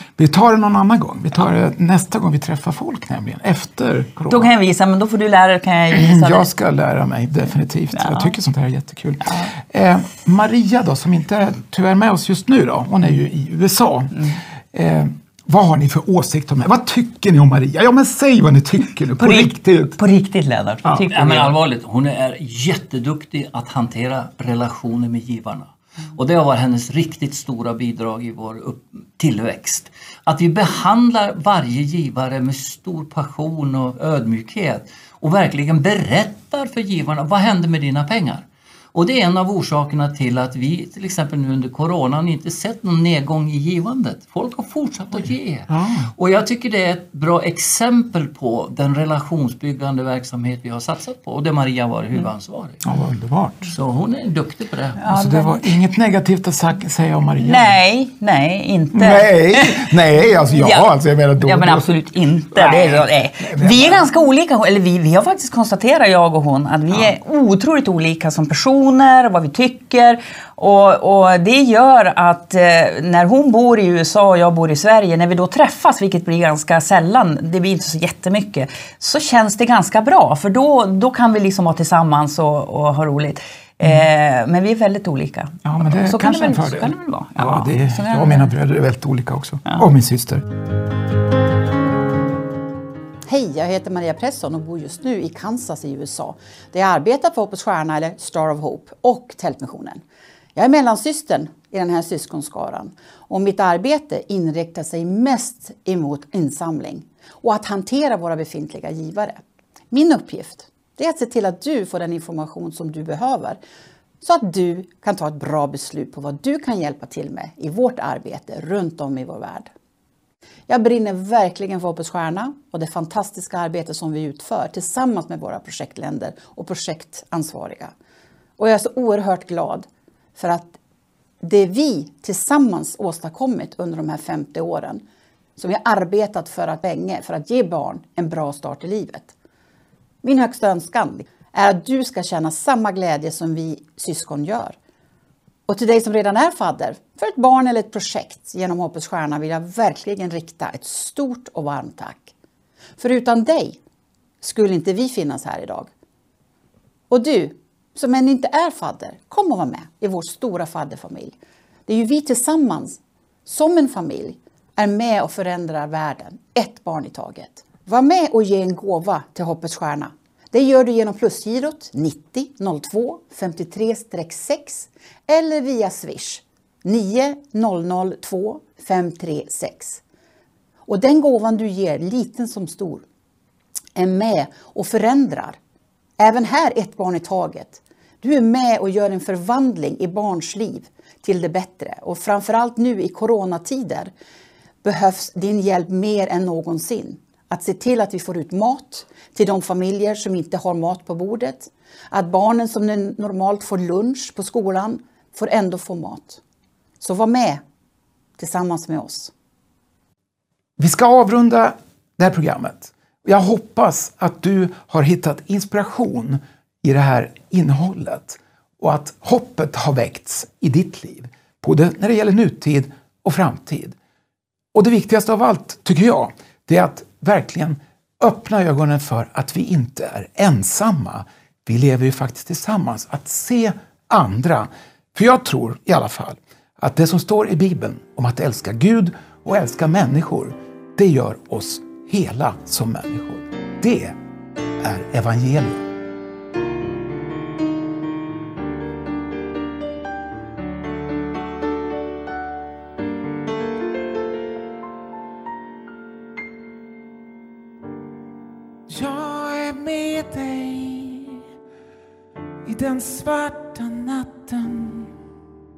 Vi tar det någon annan gång. Vi tar det nästa gång vi träffar folk nämligen, efter corona. Då kan jag visa, men då får du lära dig, kan jag visa. Jag ska lära mig definitivt. Ja. Jag tycker sånt här är jättekul. Eh, Maria då, som inte är tyvärr med oss just nu då. Hon är ju i USA. Mm. Eh, vad har ni för åsikt om henne? Vad tycker ni om Maria? Ja men säg vad ni tycker nu, på, På rikt- riktigt. På riktigt Lennart. Ja. Ja, men allvarligt, hon är jätteduktig att hantera relationer med givarna. Och det har varit hennes riktigt stora bidrag i vår upp- tillväxt. Att vi behandlar varje givare med stor passion och ödmjukhet och verkligen berättar för givarna vad hände med dina pengar. Och det är en av orsakerna till att vi till exempel nu under coronan inte sett någon nedgång i givandet. Folk har fortsatt att ge. Och jag tycker det är ett bra exempel på den relationsbyggande verksamhet vi har satsat på och där Maria var huvudansvarig. Ja, vad underbart. Så hon är duktig på det. Alltså, det var inget negativt att säga om Maria? Nej, nej, inte. Nej, nej alltså ja, alltså jag menar då. ja men absolut inte. Det är, nej. Vi är ganska olika, eller vi, vi har faktiskt konstaterat, jag och hon, att vi är otroligt olika som personer, vad vi tycker. Och, och det gör att eh, när hon bor i USA och jag bor i Sverige, när vi då träffas, vilket blir ganska sällan, det blir inte så jättemycket, så känns det ganska bra. För då, då kan vi liksom vara tillsammans och, och ha roligt. Eh, men vi är väldigt olika. Ja, men det så är kanske kan en det väl, fördel. Så kan det väl vara. Ja, det så är, är jag det. och mina bröder är väldigt olika också. Och min syster. Hej, jag heter Maria Presson och bor just nu i Kansas i USA. Där jag arbetar för Hoppets Stjärna, eller Star of Hope, och Tältmissionen. Jag är mellansystern i den här syskonskaran och mitt arbete inriktar sig mest emot insamling och att hantera våra befintliga givare. Min uppgift är att se till att du får den information som du behöver så att du kan ta ett bra beslut på vad du kan hjälpa till med i vårt arbete runt om i vår värld. Jag brinner verkligen för Hoppets Stjärna och det fantastiska arbete som vi utför tillsammans med våra projektländer och projektansvariga. Och jag är så oerhört glad för att det vi tillsammans åstadkommit under de här 50 åren som vi har arbetat för att länge för att ge barn en bra start i livet. Min högsta önskan är att du ska känna samma glädje som vi syskon gör. Och till dig som redan är fadder för ett barn eller ett projekt genom Hoppets Stjärna vill jag verkligen rikta ett stort och varmt tack. För utan dig skulle inte vi finnas här idag. Och du som ännu inte är fadder, kom och var med i vår stora fadderfamilj. Det är ju vi tillsammans, som en familj, är med och förändrar världen, ett barn i taget. Var med och ge en gåva till Hoppets Stjärna. Det gör du genom plusgirot 90 02 53-6 eller via swish 9 002 536. Och den gåvan du ger, liten som stor, är med och förändrar. Även här ett barn i taget. Du är med och gör en förvandling i barns liv till det bättre. Och framförallt nu i coronatider behövs din hjälp mer än någonsin. Att se till att vi får ut mat till de familjer som inte har mat på bordet. Att barnen som normalt får lunch på skolan får ändå få mat. Så var med tillsammans med oss. Vi ska avrunda det här programmet. Jag hoppas att du har hittat inspiration i det här innehållet och att hoppet har väckts i ditt liv, både när det gäller nutid och framtid. Och det viktigaste av allt, tycker jag, det är att verkligen öppna ögonen för att vi inte är ensamma. Vi lever ju faktiskt tillsammans. Att se andra. För jag tror i alla fall att det som står i Bibeln om att älska Gud och älska människor, det gör oss hela som människor. Det är evangelium. I den svarta natten